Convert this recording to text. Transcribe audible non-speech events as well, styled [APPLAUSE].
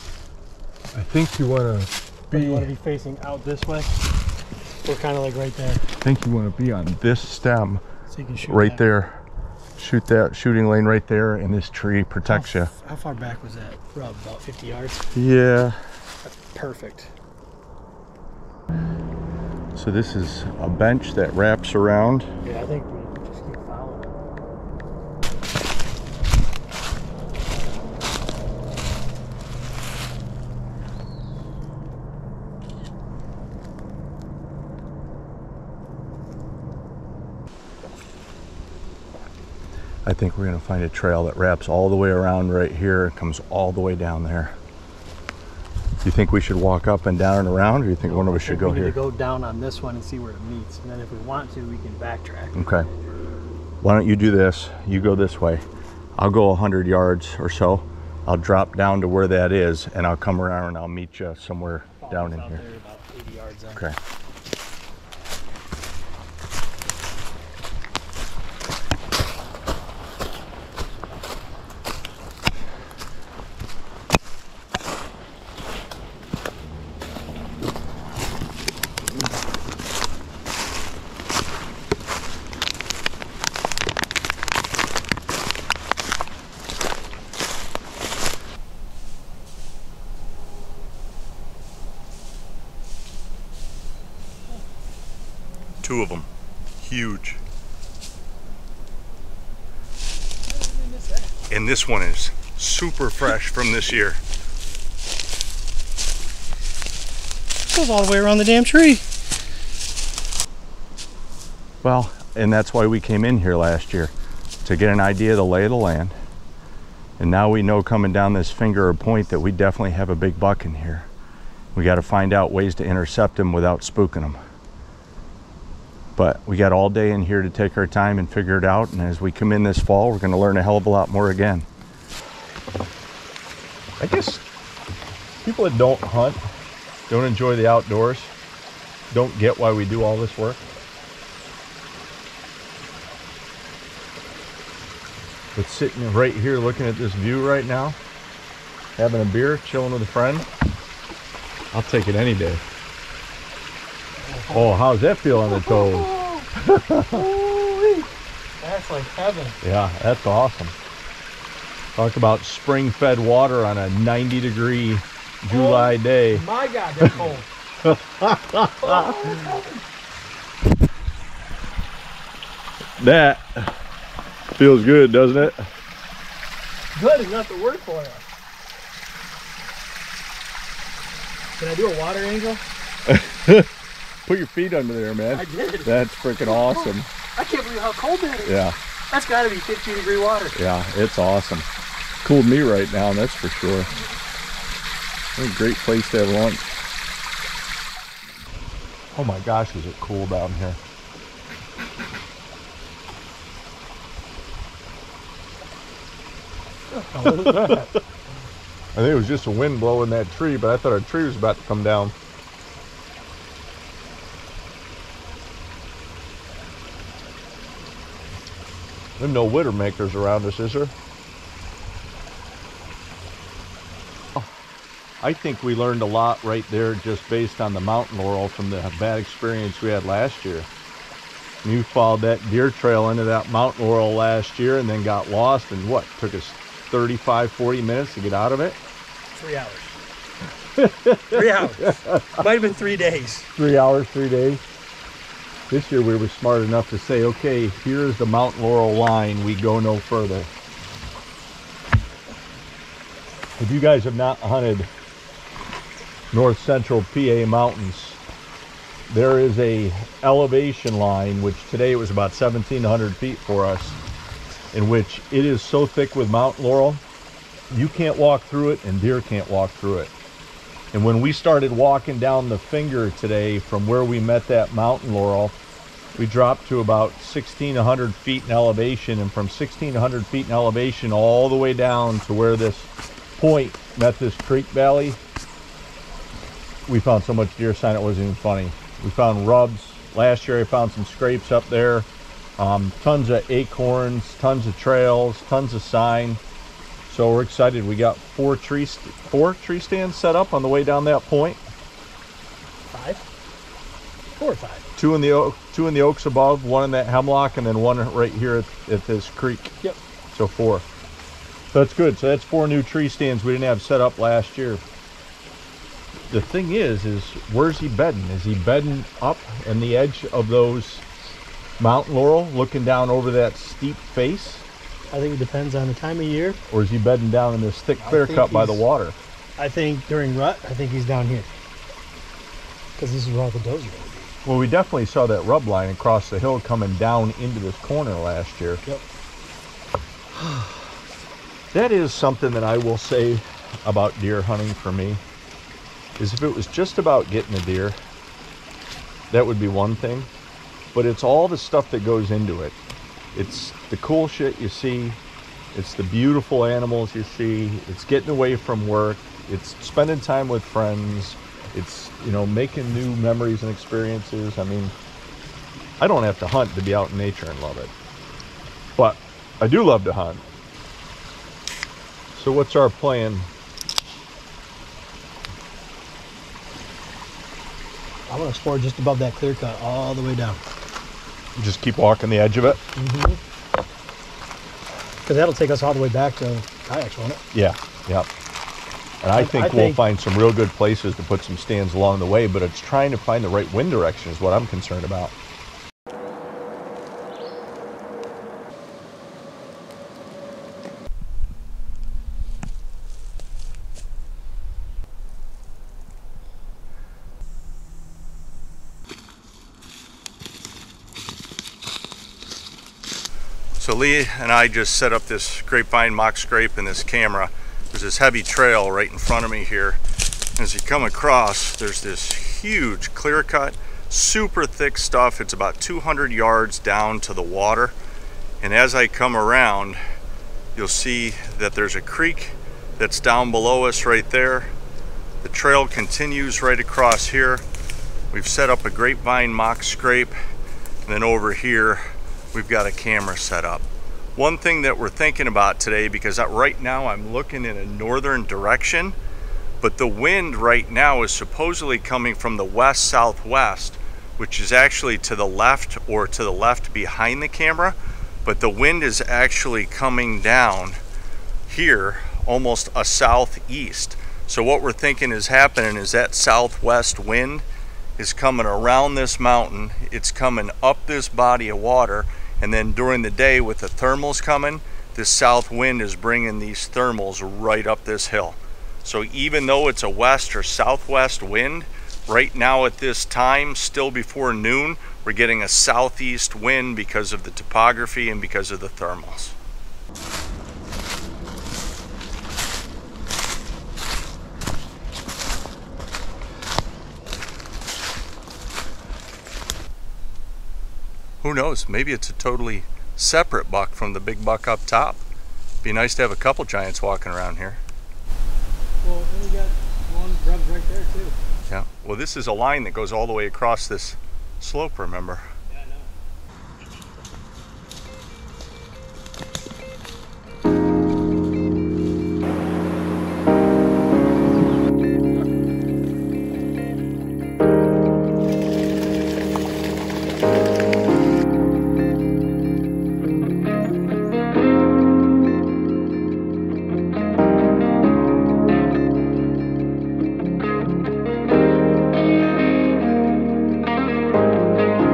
I think you wanna or you want to be facing out this way. We're kind of like right there, I think you wanna be on this stem so you can shoot. right back. there. Shoot that shooting lane right there, and this tree protects how, you. How far back was that rub? About 50 yards. Yeah. Perfect. So this is a bench that wraps around. Yeah, I think we just keep following. I think we're gonna find a trail that wraps all the way around right here and comes all the way down there. You think we should walk up and down and around, or do you think one of us should go we need here? to go down on this one and see where it meets, and then if we want to, we can backtrack. Okay. Why don't you do this? You go this way. I'll go 100 yards or so. I'll drop down to where that is, and I'll come around and I'll meet you somewhere down in here. there about 80 yards. Okay. Two of them. Huge. And this one is super fresh from this year. Goes all the way around the damn tree. Well, and that's why we came in here last year to get an idea of the lay of the land. And now we know coming down this finger or point that we definitely have a big buck in here. We got to find out ways to intercept him without spooking him. But we got all day in here to take our time and figure it out. And as we come in this fall, we're going to learn a hell of a lot more again. I guess people that don't hunt, don't enjoy the outdoors, don't get why we do all this work. But sitting right here looking at this view right now, having a beer, chilling with a friend, I'll take it any day. Oh, how's that feel on the toes? [LAUGHS] That's like heaven. Yeah, that's awesome. Talk about spring fed water on a 90 degree July oh, day. My God, that's cold. [LAUGHS] That feels good, doesn't it? Good is not the word for it. Can I do a water angel? [LAUGHS] Put your feet under there, man. I did. That's freaking awesome. I can't believe how cold that is. Yeah, That's got to be 15 degree water. yeah, it's awesome. Cooled me right now, that's for sure. What a great place to have lunch. Oh my gosh, is it cool down here? [LAUGHS] I think it was just a wind blowing that tree, but I thought our tree was about to come down. There's no makers around us, is there? I think we learned a lot right there just based on the mountain laurel from the bad experience we had last year. You followed that deer trail into that mountain laurel last year and then got lost and what? Took us 35, 40 minutes to get out of it? Three hours. [LAUGHS] three hours. Might have been three days. Three hours, three days. This year we were smart enough to say, okay, here's the mountain laurel line. We go no further. If you guys have not hunted north central PA mountains, there is a elevation line, which today it was about 1700 feet for us, in which it is so thick with mountain laurel, you can't walk through it and deer can't walk through it. And when we started walking down the finger today from where we met that mountain laurel, we dropped to about 1600 feet in elevation. And from 1600 feet in elevation all the way down to where this point met this creek valley, we found so much deer sign it wasn't even funny. We found rubs. Last year I found some scrapes up there. Um, tons of acorns, tons of trails, tons of sign. So we're excited. We got four tree four tree stands set up on the way down that point. Five? Four or five. Two in the oak, two in the oaks above, one in that hemlock, and then one right here at, at this creek. Yep. So four. So that's good. So that's four new tree stands we didn't have set up last year. The thing is, is where's he bedding? Is he bedding up in the edge of those mountain laurel, looking down over that steep face, I think it depends on the time of year. or is he bedding down in this thick clear cut by the water? I think during rut, I think he's down here. Because this is where all the does are going to be. Well, we definitely saw that rub line across the hill coming down into this corner last year. Yep. [SIGHS] That is something that I will say about deer hunting for me. is if it was just about getting a deer, that would be one thing. But it's all the stuff that goes into it. It's the cool shit you see, it's the beautiful animals you see, it's getting away from work, it's spending time with friends, it's, you know, making new memories and experiences. I mean, I don't have to hunt to be out in nature and love it. But I do love to hunt. So what's our plan? I'm gonna explore just above that clear cut all the way down. Just keep walking the edge of it? Mm-hmm. Because that'll take us all the way back to kayaks, won't it? Yeah, yeah. And I I- think we'll find some real good places to put some stands along the way, but it's trying to find the right wind direction is what I'm concerned about. So Lee and I just set up this grapevine mock scrape and this camera. There's this heavy trail right in front of me here. As you come across, there's this huge clear cut, super thick stuff. It's about 200 yards down to the water. And as I come around, you'll see that there's a creek that's down below us right there. The trail continues right across here. We've set up a grapevine mock scrape. And then over here, we've got a camera set up. One thing that we're thinking about today, because right now I'm looking in a northern direction, but the wind right now is supposedly coming from the west southwest, which is actually to the left or to the left behind the camera, but the wind is actually coming down here almost a southeast. So what we're thinking is happening is that southwest wind is coming around this mountain, it's coming up this body of water, and then during the day with the thermals coming, this south wind is bringing these thermals right up this hill. So even though it's a west or southwest wind, right now at this time, still before noon, we're getting a southeast wind because of the topography and because of the thermals. Who knows? Maybe it's a totally separate buck from the big buck up top. Be nice to have a couple giants walking around here. Well, then we got one grubs right there too. Yeah. Well, this is a line that goes all the way across this slope, remember?